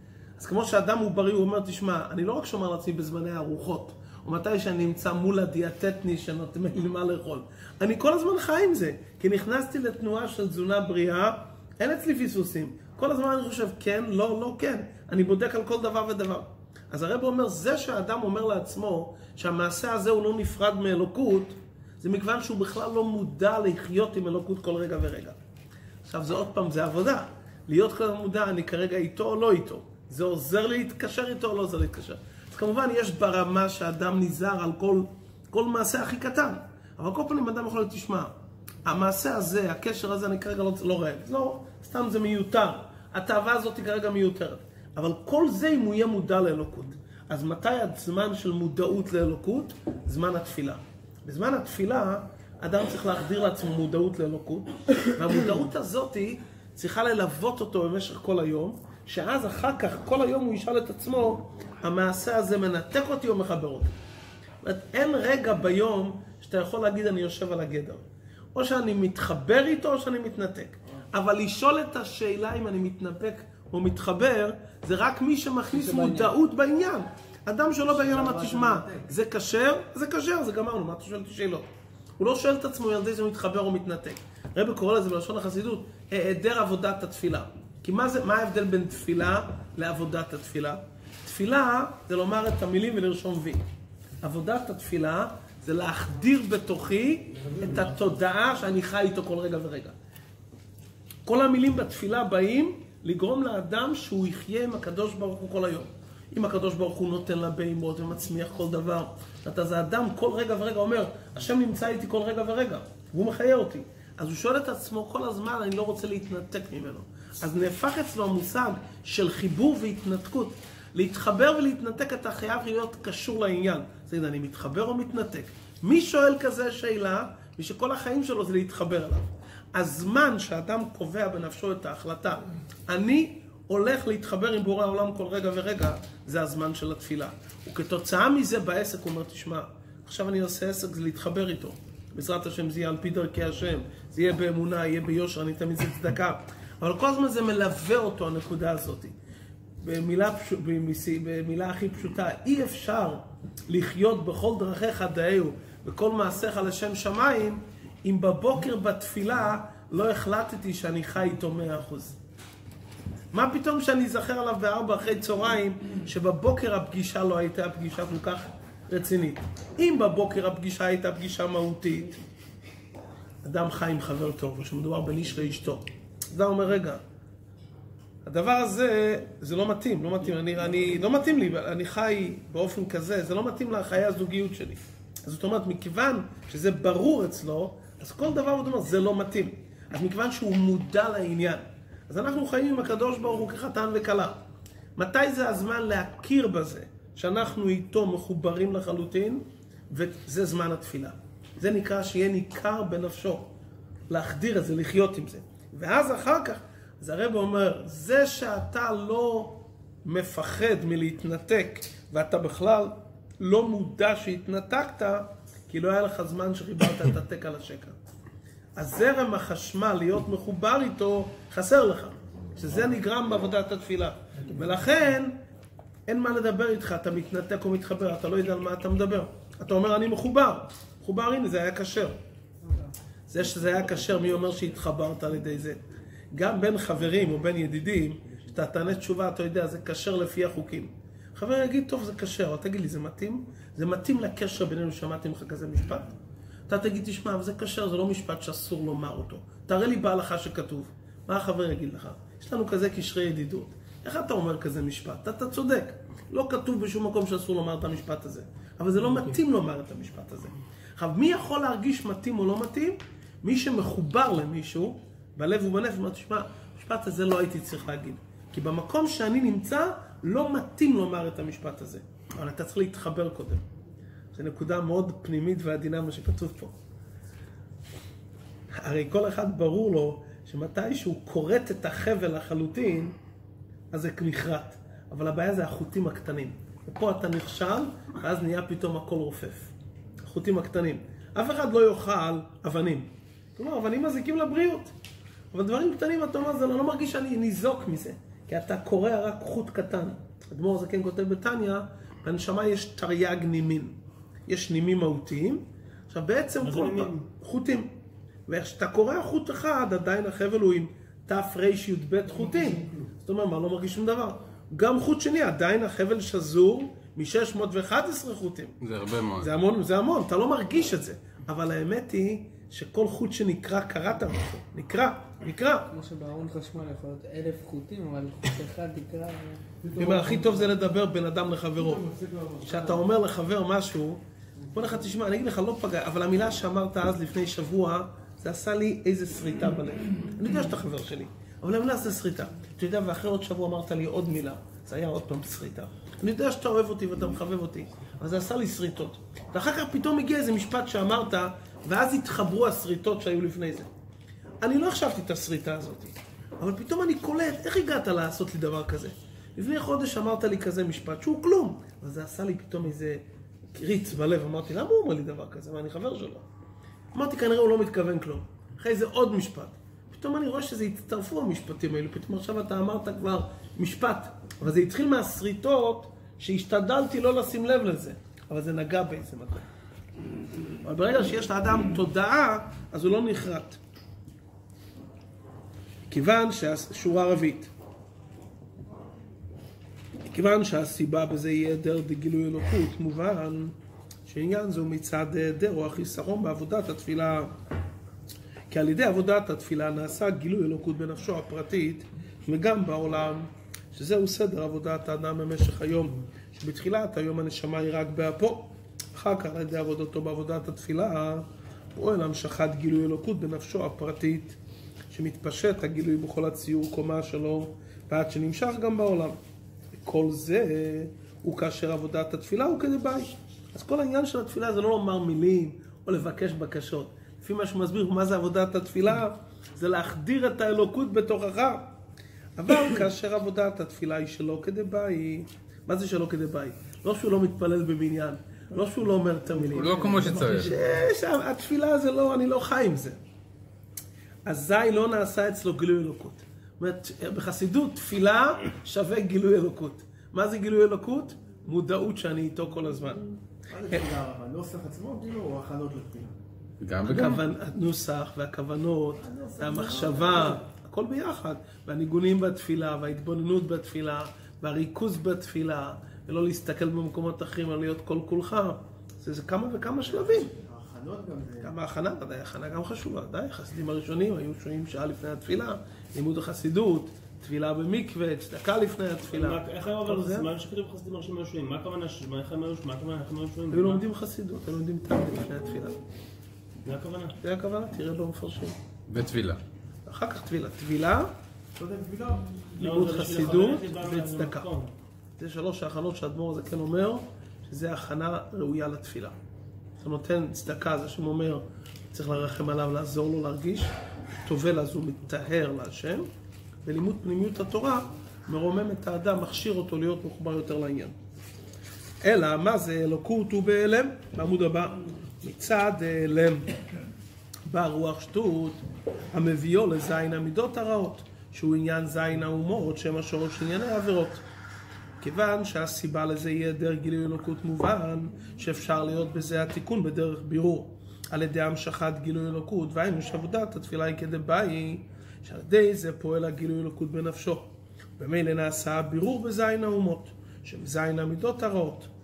אז כמו שאדם הוא בריא, הוא אומר, תשמע, אני לא רק שומר לעצמי בזמני הארוחות, או מתי שאני נמצא מול הדיאטטני שנותן לי מה לאכול. אני כל הזמן חי עם זה, כי נכנסתי לתנועה של תזונה בריאה, אין אצלי פיסוסים. כל הזמן אני חושב, כן, לא, לא, כן. אני בודק על כל דבר ודבר. אז הרב אומר, זה שהאדם אומר לעצמו שהמעשה הזה הוא לא נפרד מאלוקות, זה מכיוון שהוא בכלל לא מודע לחיות עם אלוקות כל רגע ורגע. עכשיו זה עוד פעם, זה עבודה. להיות כזה מודע, אני כרגע איתו או לא איתו. זה עוזר לי להתקשר איתו או לא עוזר להתקשר. אז כמובן יש ברמה שאדם נזהר על כל, כל מעשה הכי קטן. אבל כל פעם אדם יכול להיות, תשמע, המעשה הזה, הקשר הזה, אני כרגע לא, לא רעב. לא, סתם זה מיותר. התאווה הזאת היא כרגע מיותרת. אבל כל זה אם הוא יהיה מודע לאלוקות. אז מתי הזמן של מודעות לאלוקות? זמן התפילה. בזמן התפילה, אדם צריך להחדיר לעצמו מודעות לאלוקות, והמודעות הזאת צריכה ללוות אותו במשך כל היום, שאז אחר כך, כל היום הוא ישאל את עצמו, המעשה הזה מנתק אותי או מחבר אותי? זאת אומרת, אין רגע ביום שאתה יכול להגיד אני יושב על הגדר. או שאני מתחבר איתו או שאני מתנתק. אבל לשאול את השאלה אם אני מתנפק או מתחבר, זה רק מי שמכניס מודעות בעניין. אדם שלא בעניין אמר, תשמע, זה כשר? זה כשר, זה גמרנו, מה אתה שואל אותי שאלות? הוא לא שואל את עצמו ילדי זה מתחבר או מתנתק. רבי קורא לזה בלשון החסידות, היעדר עבודת התפילה. כי מה, זה, מה ההבדל בין תפילה לעבודת התפילה? תפילה זה לומר את המילים ולרשום וי. עבודת התפילה זה להחדיר בתוכי את התודעה שאני חי איתו כל רגע ורגע. כל המילים בתפילה באים לגרום לאדם שהוא יחיה עם הקדוש ברוך הוא כל היום. אם הקדוש ברוך הוא נותן לבהמות ומצמיח כל דבר, אתה זה אדם כל רגע ורגע אומר, השם נמצא איתי כל רגע ורגע, והוא מחיה אותי. אז הוא שואל את עצמו כל הזמן, אני לא רוצה להתנתק ממנו. אז נהפך אצלו המושג של חיבור והתנתקות. להתחבר ולהתנתק אתה חייב להיות קשור לעניין. זה אני מתחבר או מתנתק? מי שואל כזה שאלה? מי שכל החיים שלו זה להתחבר אליו. הזמן שאדם קובע בנפשו את ההחלטה, אני הולך להתחבר עם בורא העולם כל רגע ורגע, זה הזמן של התפילה. וכתוצאה מזה בעסק הוא אומר, תשמע, עכשיו אני עושה עסק, זה להתחבר איתו. בעזרת השם זה יהיה על פי דרכי השם, זה יהיה באמונה, יהיה ביושר, אני אתן מזה צדקה. אבל כל הזמן זה מלווה אותו, הנקודה הזאת. במילה. במילה הכי פשוטה, אי אפשר לחיות בכל דרכיך דאהו, וכל מעשיך לשם שמיים, אם בבוקר בתפילה לא החלטתי שאני חי איתו מאה אחוז. מה פתאום שאני אזכר עליו בארבע אחרי צהריים, שבבוקר הפגישה לא הייתה פגישה כל כך רצינית. אם בבוקר הפגישה הייתה פגישה מהותית, אדם חי עם חבר טוב, ושמדובר בין איש לאשתו. אדם אומר, רגע, הדבר הזה, זה לא מתאים, לא מתאים, אני, אני, לא מתאים לי, אני חי באופן כזה, זה לא מתאים לחיי הזוגיות שלי. אז זאת אומרת, מכיוון שזה ברור אצלו, אז כל דבר הוא אומר, זה לא מתאים. אז מכיוון שהוא מודע לעניין, אז אנחנו חיים עם הקדוש ברוך הוא כחתן וכלה. מתי זה הזמן להכיר בזה, שאנחנו איתו מחוברים לחלוטין, וזה זמן התפילה. זה נקרא שיהיה ניכר בנפשו, להחדיר את זה, לחיות עם זה. ואז אחר כך, אז הרב אומר, זה שאתה לא מפחד מלהתנתק, ואתה בכלל לא מודע שהתנתקת, כי לא היה לך זמן שחיברת את הטק על השקע. הזרם החשמל, להיות מחובר איתו, חסר לך. שזה נגרם בעבודת התפילה. ולכן, אין מה לדבר איתך, אתה מתנתק או מתחבר, אתה לא יודע על מה אתה מדבר. אתה אומר, אני מחובר. מחובר, הנה, זה היה כשר. זה שזה היה כשר, מי אומר שהתחברת על ידי זה? גם בין חברים או בין ידידים, כשאתה תענה תשובה, אתה יודע, זה כשר לפי החוקים. חבר יגיד, טוב, זה כשר, אבל תגיד לי, זה מתאים? זה מתאים לקשר בינינו, שמעתי ממך כזה משפט? אתה תגיד, תשמע, אבל זה כשר, זה לא משפט שאסור לומר אותו. תראה לי בהלכה שכתוב. מה החבר יגיד לך? יש לנו כזה קשרי ידידות. איך אתה אומר כזה משפט? אתה צודק. לא כתוב בשום מקום שאסור לומר את המשפט הזה. אבל זה לא מתאים לומר את המשפט הזה. עכשיו, מי יכול להרגיש מתאים או לא מתאים? מי שמחובר למישהו, בלב ובנפש, אומר, תשמע, המשפט הזה לא הייתי צריך להגיד. כי במקום שאני נמצא, לא מתאים לומר את המשפט הזה. אבל אתה צריך להתחבר קודם. זו נקודה מאוד פנימית ועדינה מה שכתוב פה. הרי כל אחד ברור לו שמתי שהוא כורת את החבל לחלוטין, אז זה נכרת. אבל הבעיה זה החוטים הקטנים. ופה אתה נכשל, ואז נהיה פתאום הכל רופף. החוטים הקטנים. אף אחד לא יאכל אבנים. כלומר, אבנים מזיקים לבריאות. אבל דברים קטנים, אתה אומר, זה לא, לא מרגיש שאני ניזוק מזה. כי אתה קורע רק חוט קטן. אדמו"ר זקן כותב בתניא, בנשמה יש תרי"ג נימים. יש נימים מהותיים. עכשיו בעצם כל פעם, חוטים. וכשאתה קורע חוט אחד, עדיין החבל הוא עם תרי"ב חוטים. זאת אומרת, מה, לא מרגיש שום דבר. גם חוט שני, עדיין החבל שזור מ-611 חוטים. זה הרבה מאוד. זה המון, זה המון, אתה לא מרגיש את זה. אבל האמת היא שכל חוט שנקרע, קראת משהו. נקרע, נקרע. כמו שבארון חשמל יכול להיות אלף חוטים, אבל חוט אחד יקרא... אם הכי טוב זה לדבר בין אדם לחברו. כשאתה אומר לחבר משהו, בוא לך תשמע, אני אגיד לך, לא פגע, אבל המילה שאמרת אז לפני שבוע, זה עשה לי איזה שריטה בלב. אני יודע שאתה חבר שלי, אבל המילה זה שריטה. אתה יודע, ואחרי עוד שבוע אמרת לי עוד מילה, זה היה עוד פעם שריטה. אני יודע שאתה אוהב אותי ואתה מחבב אותי, אבל זה עשה לי שריטות. ואחר כך פתאום הגיע איזה משפט שאמרת, ואז התחברו השריטות שהיו לפני זה. אני לא החשבתי את השריטה הזאת, אבל פתאום אני קולט, איך הגעת לעשות לי דבר כזה? לפני חודש אמרת לי כזה משפט שהוא כלום, אבל זה עשה לי פתאום איזה ריץ בלב, אמרתי, למה הוא אומר לי דבר כזה? מה, אני חבר שלו. אמרתי, כנראה הוא לא מתכוון כלום. אחרי זה עוד משפט. פתאום אני רואה שזה הצטרפו המשפטים האלו, פתאום עכשיו אתה אמרת כבר משפט. אבל זה התחיל מהשריטות שהשתדלתי לא לשים לב לזה, אבל זה נגע באיזה מקום. אבל ברגע שיש לאדם תודעה, אז הוא לא נחרט. כיוון שהשורה רביעית. כיוון שהסיבה בזה היא היעדר דגילוי אלוקות, מובן שעניין זו מצד היעדר או החיסרון בעבודת התפילה. כי על ידי עבודת התפילה נעשה גילוי אלוקות בנפשו הפרטית וגם בעולם, שזהו סדר עבודת האדם במשך היום, שבתחילת היום הנשמה היא רק באפו, אחר כך על ידי עבודתו בעבודת התפילה פועל המשכת גילוי אלוקות בנפשו הפרטית, שמתפשט הגילוי בכל הציור קומה שלו, ועד שנמשך גם בעולם. כל זה הוא כאשר עבודת התפילה הוא כדי בית. אז כל העניין של התפילה זה לא לומר מילים או לבקש בקשות. לפי מה שהוא מסביר מה זה עבודת התפילה, זה להחדיר את האלוקות בתוכך. אבל כאשר עבודת התפילה היא שלא כדי בית, מה זה שלא כדי בית? לא שהוא לא מתפלל במניין, לא שהוא לא אומר את המילים. לא כמו שצריך. התפילה זה לא, אני לא חי עם זה. אזי לא נעשה אצלו גילוי אלוקות. זאת אומרת, בחסידות תפילה שווה גילוי אלוקות. מה זה גילוי אלוקות? מודעות שאני איתו כל הזמן. מה זה תפילה אבל? נוסח עצמו כאילו או הכנות לתפילה? גם וגם. הנוסח והכוונות והמחשבה, הכל ביחד. והניגונים בתפילה, וההתבוננות בתפילה, והריכוז בתפילה, ולא להסתכל במקומות אחרים, אלא להיות כל כולך. זה, זה כמה וכמה שלבים. ההכנות גם זה... גם ההכנה, ודאי, הכנה גם חשובה. ודאי, החסידים הראשונים היו שוהים שעה לפני התפילה, לימוד החסידות, טבילה במקווה, צדקה לפני התפילה. איך היה אבל זה. זמן שכתוב חסידים הראשונים היו שוהים? מה הכוונה? איך הם היו מה היו שוהים? היו מה- לומדים חסידות, היו לומדים תמיד לפני התפילה. מה הכוונה? זה הכוונה, תראה במפרשים. וטבילה. אחר כך טבילה. טבילה, קודם תפילה. לימוד לא, זה חסידות וצדקה. זה שלוש ההכנות שהאדמו"ר הזה כן אומר, שזה הכנה ראויה לתפילה. אתה נותן צדקה, זה שם אומר, צריך לרחם עליו, לעזור לו להרגיש, טובל אז הוא מטהר להשם, ולימוד פנימיות התורה מרומם את האדם, מכשיר אותו להיות מחובר יותר לעניין. אלא, מה זה אלוקות ובהלם? בעמוד הבא. מצד ההלם בא רוח שטות המביאו לזין המידות הרעות, שהוא עניין זין האומות, שם השורש ענייני העבירות. כיוון שהסיבה לזה היא היעדר גילוי אלוקות מובן, שאפשר להיות בזה התיקון בדרך בירור. על ידי המשכת גילוי אלוקות, והיינו שעבודת התפילה היא כדבעי, שעל ידי זה פועל הגילוי אלוקות בנפשו. במילא נעשה הבירור בזין האומות, שבזין המידות הרעות.